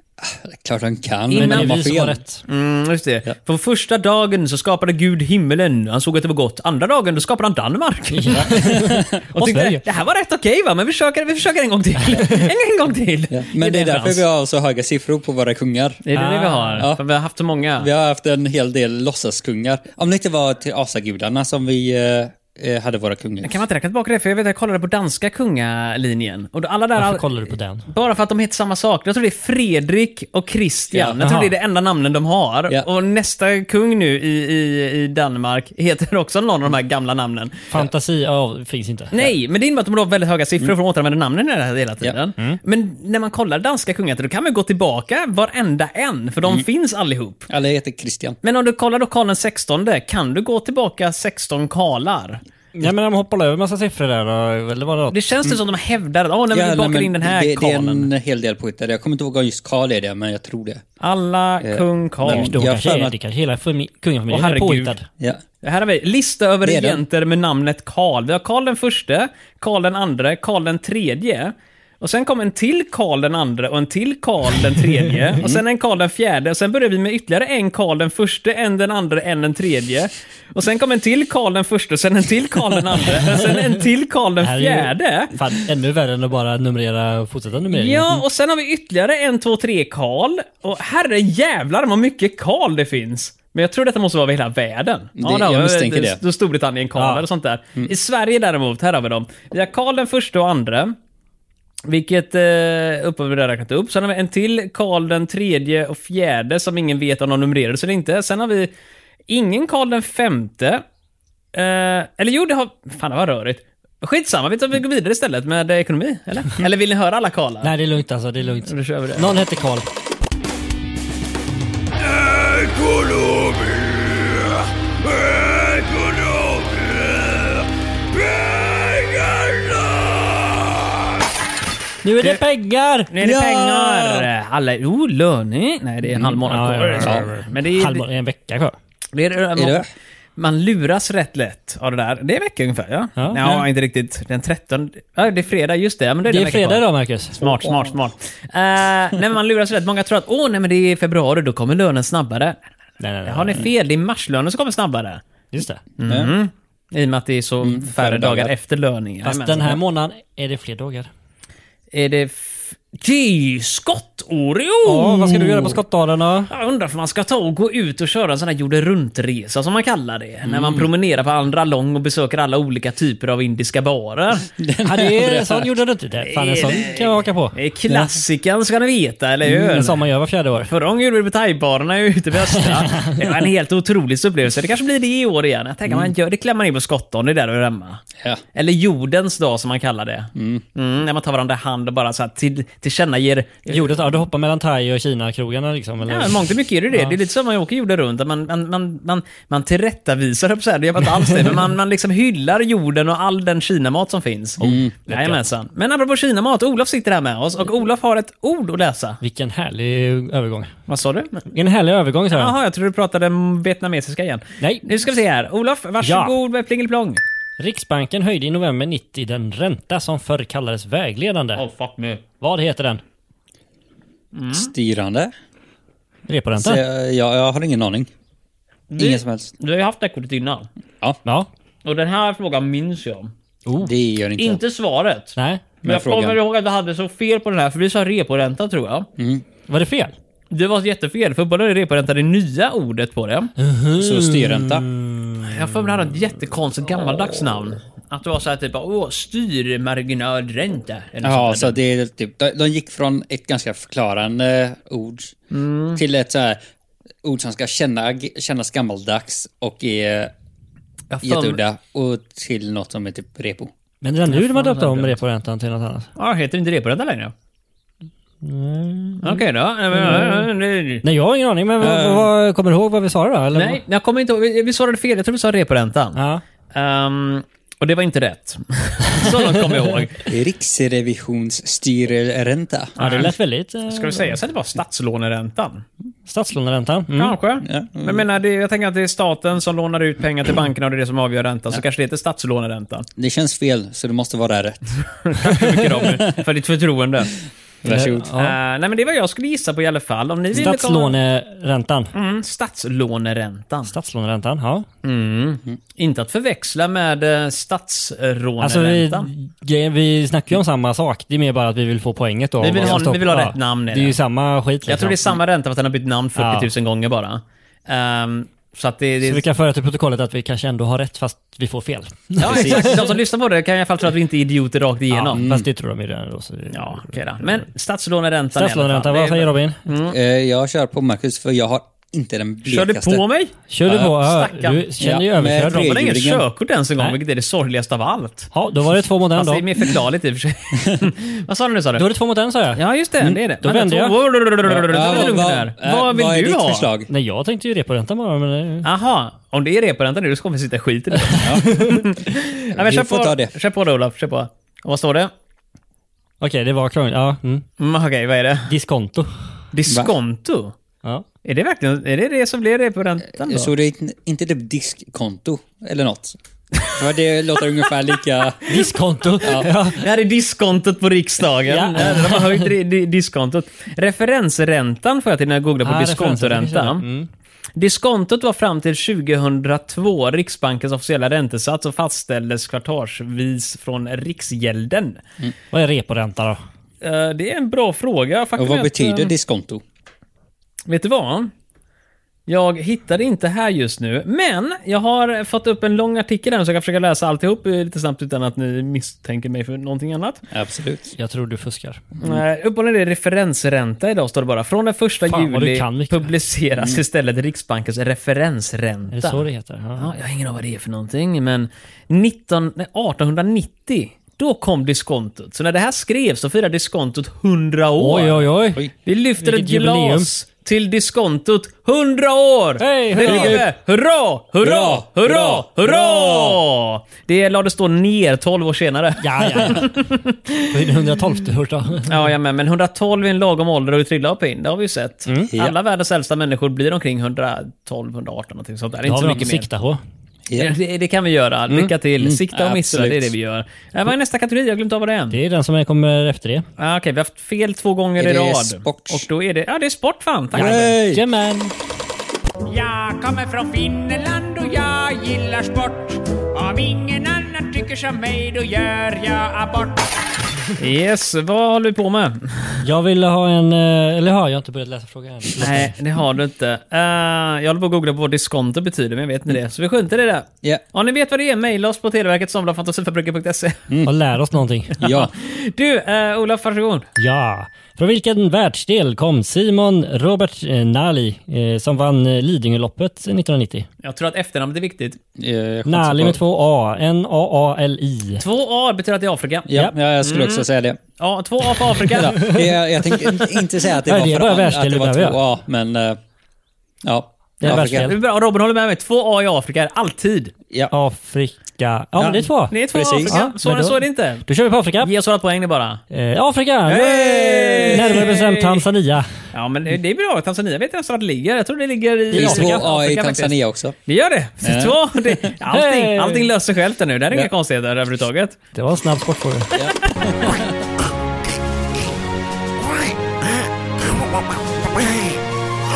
är Klart han kan. men det han är var vi som har fel. rätt. Mm, just det. På första dagen så skapade Gud himmelen. Han såg att det var gott. Andra dagen då skapade han Danmark. och Och tyckte, Sverige. det här var rätt okej va, men vi försöker, vi försöker en gång till. en, en gång till. Ja. Men det är därför vi har så höga siffror på våra kungar. Det är det, det vi har. Ja. För vi har haft så många. Vi har haft en hel del låtsaskungar. Om det inte var till asagudarna som vi eh, eh, hade våra kungar. Kan man inte räkna tillbaka det? För jag vet att jag kollade på danska kungalinjen. Och då alla där... Varför kollar du på den? Bara för att de heter samma sak. Jag tror det är Fredrik och Christian. Ja, jag tror aha. det är det enda namnen de har. Ja. Och nästa kung nu i, i, i Danmark heter också någon av de här gamla namnen. Fantasi ja, finns inte. Nej, men det innebär att de har väldigt höga siffror Mm. för att återanvända namnen i det här hela tiden. Men när man kollar danska kungaätter, då kan man gå tillbaka varenda en, för de Mm. finns allihop. Alla heter Christian. Men om du kollar då Karl den 16, kan du gå tillbaka 16 karlar? Ja, men de hoppar över massa siffror där och, eller vad det var. Det känns det som att de hävdar att åh, nej, men vi Mm. Ja, bakar nej, men in den här det, det är karlen. en hel del påhittade. Jag kommer inte ihåg om just Karl är det, men jag tror det. Alla kung Karl. men- Då Jag har kanske för mig är, att- det kanske hela fami- kungafamiljen Åh, är herregud. påhittad. Ja. Det Här har vi lista över Det är den. regenter med namnet Karl. Vi har Karl den förste, Karl den andra, Karl den tredje. Och sen kom en till Karl den andra och en till Karl den tredje. Och sen en Karl den fjärde. Och sen började vi med ytterligare en Karl den förste, en den andra, en den tredje. Och sen kom en till Karl den förste, och sen en till Karl den andra, och sen en till Karl den Det här är ju- fjärde. Fan, ännu värre än att bara numrera och fortsätta numreringen. Ja, och sen har vi ytterligare en, två, tre Karl. Och herre jävlar vad mycket Karl det finns. Men jag tror detta måste vara över hela världen. Det- där har jag vi- misstänker det. Mm. Då Storbritannien, Karl Ja. och sånt där. I Sverige däremot, här har vi dem. Vi har Karl den första och andra. Vilket eh, uppe vi där räknat upp. Sen har vi en till Karl den tredje och fjärde som ingen vet om de numrerades eller inte. Sen har vi ingen Karl den femte. Eh, eller jo, det har... Fan, det var rörigt. Skitsamma, vi, tar, vi går vidare istället med eh, ekonomi, eller? Eller vill ni höra alla Karlar? Nej, det är lugnt alltså. Det är lugnt. Då kör vi det. Någon hette Karl. Nu är det pengar! Nu är det pengar! Alla, oh, löning! Nej, det är en halv månad Mm. Ja, kvar. ja, ja, ja. Men det är, Halvmåne, en vecka kvar. det är, Är det? Man luras rätt lätt av det där. Det är en vecka ungefär, ja? Ja. Ja, inte riktigt. Den 13... Ja, det är fredag, just det. Ja, men det är, Det en är vecka fredag kvar. idag, Marcus. Smart, smart, smart. Eh, nej, men man luras rätt. Många tror att åh, nej, men det är februari, då kommer lönen snabbare. Nej, nej, Det nej. har ni fel, det är marslönen som kommer snabbare. Just det. I och med att det är så färre färre dagar, dagar. efter löningen. Mm, Fast Jajamän. den här månaden är det fler dagar. Är det... F- Gee, skott-Oreo! Ja, vad ska du göra på skottdagen då? Jag undrar om man ska ta och gå ut och köra en sån här jorden runt-resa som man kallar det. När Mm. man promenerar på andra lång och besöker alla olika typer av indiska barer. Ja, det är, sån gjorde du inte. Det. Fan, en sån kan jag haka på. Det är klassikern ska ni veta, eller hur? Mm, som man gör var fjärde år. Förra gången gjorde vi det på thaibarerna ute vid Östra. Det var en helt otrolig upplevelse. Det kanske blir det i år igen. Jag tänker, Mm. man gör, det klämmer man in på skottdagen, det är där du är hemma. Ja. Eller jordens dag som man kallar det. Mm, när man tar varandra i hand och bara så här till, tillkännager Jordet, ja, du hoppar mellan Thai och Kina-krogarna liksom. Eller? Ja, i mångt och mycket är det det. Det är lite som man åker jorden runt. att Man, man, man, man, man tillrättavisar, höll jag på att säga. det gör man inte alls det, men man, man liksom hyllar jorden och all den kinamat som finns. Mm, Jajamensan. Men apropå kinamat, Olof sitter här med oss och Olof har ett ord att läsa. Vilken härlig övergång. Vad sa du? Vilken härlig övergång, sa jag. Jaha, jag tror du pratade om vietnamesiska igen. Nej. Nu ska vi se här. Olof, varsågod med plingelplong. Riksbanken höjde i november 90 den ränta som förr kallades vägledande. Oh, fuck me. Vad heter den? Mm. Styrande? Så Reporänta? jag, jag, jag har ingen aning. Ingen som helst. Du har ju haft det här kortet innan. Ja, Ja. Och den här frågan minns jag. det gör inte jag. Inte svaret. Nej. Men jag frågan. kommer ihåg att vi hade så fel på den här, för vi sa reporänta tror jag. Var det fel? Det var jättefel, för både reporänta, det nya ordet på det. Så styrränta? Mm. Jag får mig det hade ett jättekonstigt gammaldags namn. Att det var så här typ, åh, styrmarginalränta. eller Ja, något sånt så det är typ, de, de gick från ett ganska förklarande ord Mm. till ett så här ord som ska känna, kännas gammaldags och är där. Jag får- jätteudda och till något som är typ repo. Men det är nu de har döpt om reporäntan till något annat. Ja, heter det inte reporänta längre? Okej då. Nej, men- nej, Nej, jag har ingen aning. Men vad, vad, kommer du ihåg vad vi sa då? Eller? Nej, jag kommer inte ihåg. Vi vi svarade fel. Jag tror vi sa reporäntan. Ja. Ehm, och det var inte rätt. så långt kommer jag ihåg. Riksrevisionsstyrränta. ja, det lät väldigt... Eh, Ska vi säga så att det var statslåneräntan? Statslåneräntan. Mm. Kanske. Men jag, menar, det, jag tänker att det är staten som lånar ut pengar till bankerna och det är det som avgör räntan. Så kanske det heter statslåneräntan. Det känns fel, så det måste vara rätt. Tycker om för ditt förtroende. Varsågod. Ja. Eh, nej men det var jag skulle gissa på i alla fall. Om ni vill Statslåneräntan. Komma... Mm, statslåneräntan. Mm. Statslåneräntan, ja. Inte att förväxla med eh, Alltså vi, statslåneräntan. grejen- vi snackar ju om samma sak. Det är mer bara att vi vill få poänget då. Vi vill Vad som ha- står- vi vill ha ja. rätt namn i Det är det. ju samma skit liksom. Jag tror det är samma ränta för att den har bytt namn 40 000 gånger bara. Ehm, så att det, det Så vi kan föra till protokollet att vi kanske ändå har rätt fast vi får fel. Ja, exakt. De som lyssnar på det kan i alla fall tro att vi inte är idioter rakt Ja, igenom. Ja, fast det tror de ju redan då. Så... okej då. Men statslåneräntan i alla fall. Statslåneräntan, Det är- vad säger Robin? Eh, Jag kör på Marcus, för jag har inte den Kör blekaste. du Mm. på mig? Kör du på? Ja, stackarn. du känner ju Ja, överkörd med Robin. Han har inget Djurgården. körkort ens en gång, Nej. vilket är det sorgligaste av allt. Ja, då var det två mot en Fast då. det är mer förklarligt i och för sig. vad sa du nu sa du? Då är det två mot en sa jag. Ja, just det. Mm. Det är det. då Men vänder jag. jag. Ja, Vad, vad, eh, vad vill vad är du ditt ha? förslag? Nej, jag tänkte ju det på räntan bara. Men eh, det... Aha, om det är reporänta nu, då ska vi sitta i skit i det. Nej, men Vi kör får på, ta det. Kör på det Olof, kör på. Och vad står det? Okej, det var krångligt. Ja, mm. Mm, Okej, vad är det? Diskonto. Diskonto? Ja. Är det verkligen är det, det som blir reporäntan då? Så det är inte- inte typ diskkonto eller något? För det låter ungefär lika... Diskonto. ja. Det här är diskontot på riksdagen. Ja. Det här- De har höjt di- di- diskontot. Referensräntan får jag till när jag googlar på Ah, diskontoränta. referensen, Mm. Mm. det finns Diskontot var fram till 2002 Riksbankens officiella räntesats och fastställdes kvartalsvis från Riksgälden. det. Vad är reporänta då? Eh, det är en bra fråga. Faktum Och är vad att, eh, betyder diskonto? Vet du vad? Jag hittar det inte här just nu, men jag har fått upp en lång artikel här så jag kan försöka läsa alltihop eh, lite snabbt utan att ni misstänker mig för någonting annat. Absolut. Jag tror du fuskar. Mm. Uppehållen är referensränta idag står det bara. Från den första Fan, vad du juli kan, Mikael. publiceras istället Riksbankens referensränta. Är det så det heter? Ja, jag har ingen aning vad det är för någonting, men 19, nej, 1890, då kom diskontot. Så när det här skrevs så firade diskontot 100 år. Oj, oj, oj. Oj. Vi lyfter ett Vilket jubileum. glas till diskontot 100 år! Hej, Det hurra! lever! Hurra, hurra, Hurra, hurra, hurra, hurra! Det lades då ner 12 år senare. Ja, ja, ja. Det är det 112 du hört då. Ja, ja men, men 112 är en lagom ålder att trilla upp in. Det har vi ju sett. Mm. Ja. Alla världens äldsta människor blir omkring 112, 118 någonting sånt där. Det inte har så vi något att mycket mer. sikta på. Ja. Mm. Det, det kan vi göra. Lycka till. Sikta och missa, Absolut. det är det vi gör. Äh, vad är nästa kategori? Jag har glömt av vad det är. Det är den som kommer efter det. Ah, Okej, vi har haft fel två gånger Är i det rad. sport? Och då är det... Ja, det är sport fan. Tack. Hej! Jajamän. Jag kommer från Finland och jag gillar sport. Om ingen annan tycker som mig, då gör jag abort. Yes, vad håller vi på med? Jag ville ha en... eh, Eller har jag inte börjat läsa frågan än? Nej, det har du inte. Eh, jag håller på att googla på vad diskonto betyder, men jag vet inte det. Så vi skjuter det där. Ja. Om ni vet vad det är, mejla oss på televerket snabelafantasifabriken.se. Mm. Och lär oss någonting. Ja. Du, uh, Olof, varsågod. Ja. Från vilken världsdel kom Simon Robert eh, Nali eh, som vann eh, Lidingöloppet 1990? Jag tror att efternamnet är viktigt. Jag chansar Nali på- med två A. N-A-A-L-I. Två A betyder att det är Afrika. Ja, ja, jag skulle också säga det. Ja, två A för Afrika. Ja, jag, jag tänkte inte säga att det Nej, var, det är för bara att världsdel det var vi behöver två A, men... eh, Ja. Det är Afrika. Det världsdel. är bra, Robin håller med mig. Två A i Afrika är alltid. Ja. Afrika. Ja, men det är två. Det är två A i Precis. Afrika. Ja, Svårare men än då- så är det inte. Då kör vi på Afrika. Ge oss några poäng det bara. Eh, Afrika! Hey! Närmare bestämt Tanzania. Ja, men det är bra. Tanzania vet jag nästan vart det ligger. Jag tror det ligger i Det är Afrika. två A i Afrika faktiskt. Tanzania också. Det gör det. Två, det allting, Hey! allting löser sig självt där nu. Det här är inga Ja. konstigheter överhuvudtaget. Det var en snabb sportfråga.